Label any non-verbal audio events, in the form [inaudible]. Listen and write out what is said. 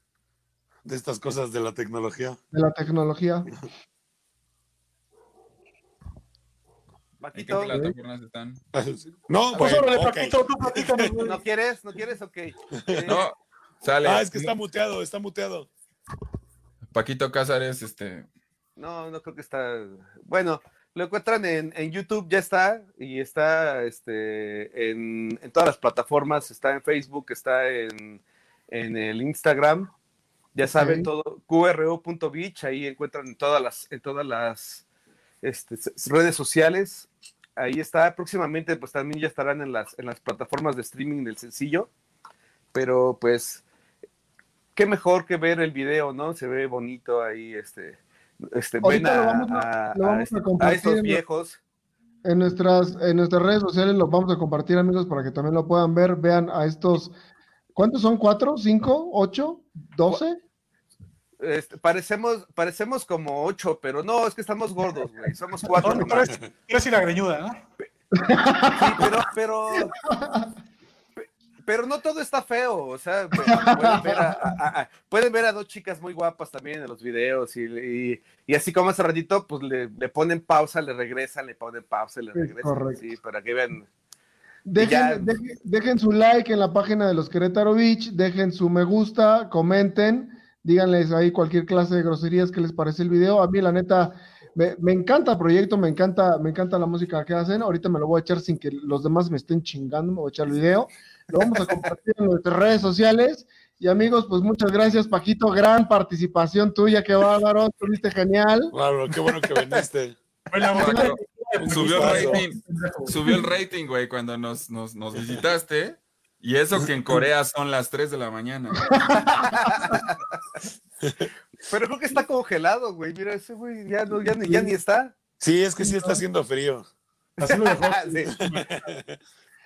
De estas cosas de la tecnología. de la tecnología. ¿En qué Paquito, plataformas están? No, Pues bueno. ¿no quieres? ¿No quieres? Ok. [laughs] No, sale. Ah, es que está muteado, está muteado. Paquito Cázares, este. No, no creo que está. Bueno, lo encuentran en, en YouTube, ya está, y está este, en, en todas las plataformas, está en Facebook, está en, en el Instagram. Ya saben, todo, qro.beach, ahí encuentran en todas las, en todas las este, redes sociales. Ahí está. Próximamente, pues también ya estarán en las, en las plataformas de streaming del sencillo. Pero pues, qué mejor que ver el video, ¿no? Se ve bonito ahí, este, este, ven lo a, vamos a- a- lo a vamos a este- a compartir estos en- viejos. En nuestras, en nuestras redes sociales los vamos a compartir, amigos, para que también lo puedan ver. Vean a estos. ¿Cuántos son? ¿Cuatro? ¿Cinco? ¿Ocho? ¿Doce? Este, parecemos, parecemos como ocho, pero no, es que estamos gordos, güey. Somos cuatro. No, nomás. pero es- Quieres ir a greñuda, ¿no? Sí, pero, pero, pero no todo está feo, o sea, pu- [laughs] pueden ver a, a- a- pueden ver a dos chicas muy guapas también en los videos y, y- y así como hace ratito, pues le, le ponen pausa, le regresan, le ponen pausa le regresan, sí, para que vean. Dejen, ya- dejen, dejen su like en la página de los Querétaro Beach, dejen su me gusta, comenten, díganles ahí cualquier clase de groserías que les parece el video. A mí, la neta, me, me encanta el proyecto, me encanta, me encanta la música que hacen. Ahorita me lo voy a echar sin que los demás me estén chingando, me voy a echar el video. Lo vamos a compartir en nuestras redes sociales. Y amigos, pues muchas gracias, Paquito. Gran participación tuya, qué bárbaro, estuviste genial. Claro, qué bueno que viniste. Bueno, Cuando Subió el rating, subió el rating, güey, cuando nos, nos, nos visitaste. Y eso que en Corea son las 3 de la mañana. [laughs] Pero creo que está congelado, güey, mira, ese güey ya, no, ya, ni, ya ni está. Sí, es que sí está haciendo frío. Así lo dejó. [laughs] Sí.